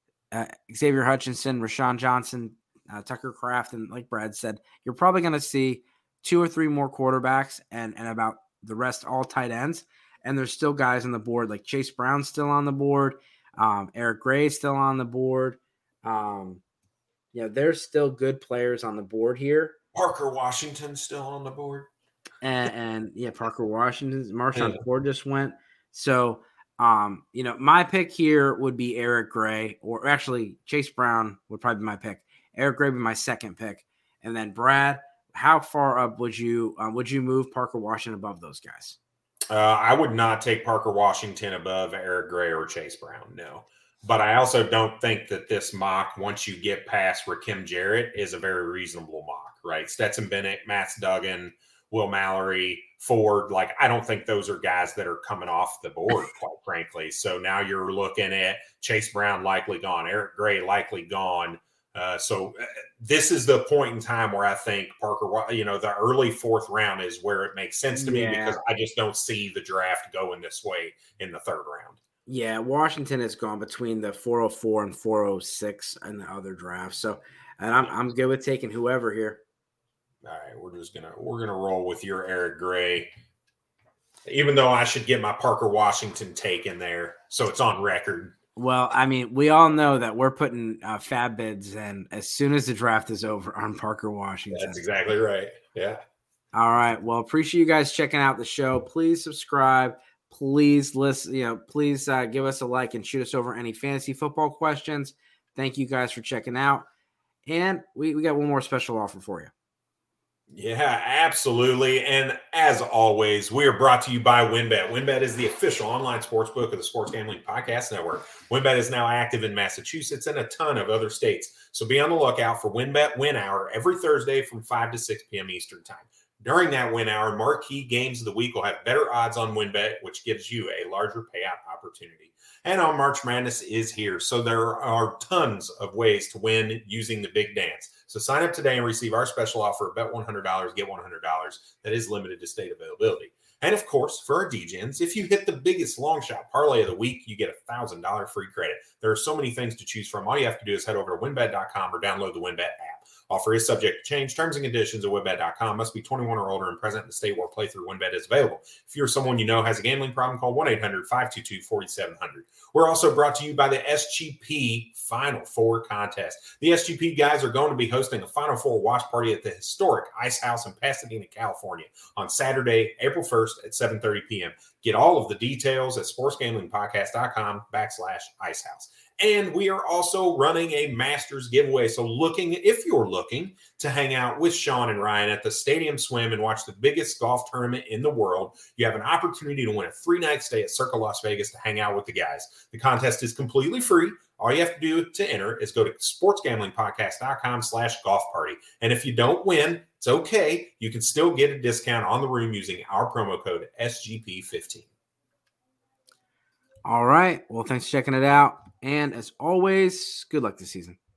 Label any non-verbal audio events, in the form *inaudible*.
uh, Xavier Hutchinson, Roschon Johnson, uh, Tucker Kraft, and like Brad said, you're probably going to see two or three more quarterbacks and and about the rest all tight ends. And there's still guys on the board like Chase Brown still on the board, um, Eric Gray still on the board. Um, yeah, there's still good players on the board here. Parker Washington still on the board. And, and, yeah, Parker Washington, Marshawn yeah. Ford just went. So, um, you know, my pick here would be Eric Gray, or actually Chase Brown would probably be my pick. Eric Gray would be my second pick, and then Brad. How far up would you um, would you move Parker Washington above those guys? Uh, I would not take Parker Washington above Eric Gray or Chase Brown. No. But I also don't think that this mock, once you get past Rakim Jarrett, is a very reasonable mock, right? Stetson Bennett, Max Duggan, Will Mallory, Ford. Like, I don't think those are guys that are coming off the board, *laughs* quite frankly. So now you're looking at Chase Brown likely gone, Eric Gray likely gone. Uh, so uh, this is the point in time where I think Parker, you know, the early fourth round is where it makes sense to yeah. me because I just don't see the draft going this way in the third round. Yeah, Washington has gone between the 404 and 406 in the other draft. So, and I'm I'm good with taking whoever here. All right, we're just gonna we're gonna roll with your Eric Gray, even though I should get my Parker Washington take in there, so it's on record. Well, I mean, we all know that we're putting uh, FAAB bids in as soon as the draft is over on Parker Washington. That's exactly right. Yeah. All right. Well, appreciate you guys checking out the show. Please subscribe please listen you know please uh, give us a like and shoot us over any fantasy football questions thank you guys for checking out and we, we got one more special offer for you yeah absolutely and as always we are brought to you by wynnbet wynnbet is the official online sports book of the sports gambling podcast network wynnbet is now active in massachusetts and a ton of other states so be on the lookout for wynnbet win hour every thursday from 5 to 6 p.m eastern time during that win hour, marquee games of the week will have better odds on WynnBET, which gives you a larger payout opportunity. And on March Madness is here. So there are tons of ways to win using the big dance. So sign up today and receive our special offer bet $100, get $100 that is limited to state availability. And of course, for our DGens, if you hit the biggest long shot parlay of the week, you get a $1,000 free credit. There are so many things to choose from. All you have to do is head over to wynnbet.com or download the WynnBET app. Offer is subject to change. Terms and conditions at wynnbet.com. Must be 21 or older and present in the state where playthrough WynnBET is available. If you're someone you know has a gambling problem, call 1 800 522 4700. We're also brought to you by the SGP Final Four contest. The SGP guys are going to be hosting a Final Four watch party at the historic Ice House in Pasadena, California on Saturday, April 1st at 7.30 p.m. Get all of the details at sportsgamblingpodcast.com backslash Ice House. And we are also running a Masters giveaway. So, looking, if you're looking to hang out with Sean and Ryan at the Stadium Swim and watch the biggest golf tournament in the world, you have an opportunity to win a three night stay at Circa Las Vegas to hang out with the guys. The contest is completely free. All you have to do to enter is go to sportsgamblingpodcast.com slash golf party. And if you don't win, it's okay. You can still get a discount on the room using our promo code SGP15. All right. Well, thanks for checking it out. And as always, good luck this season.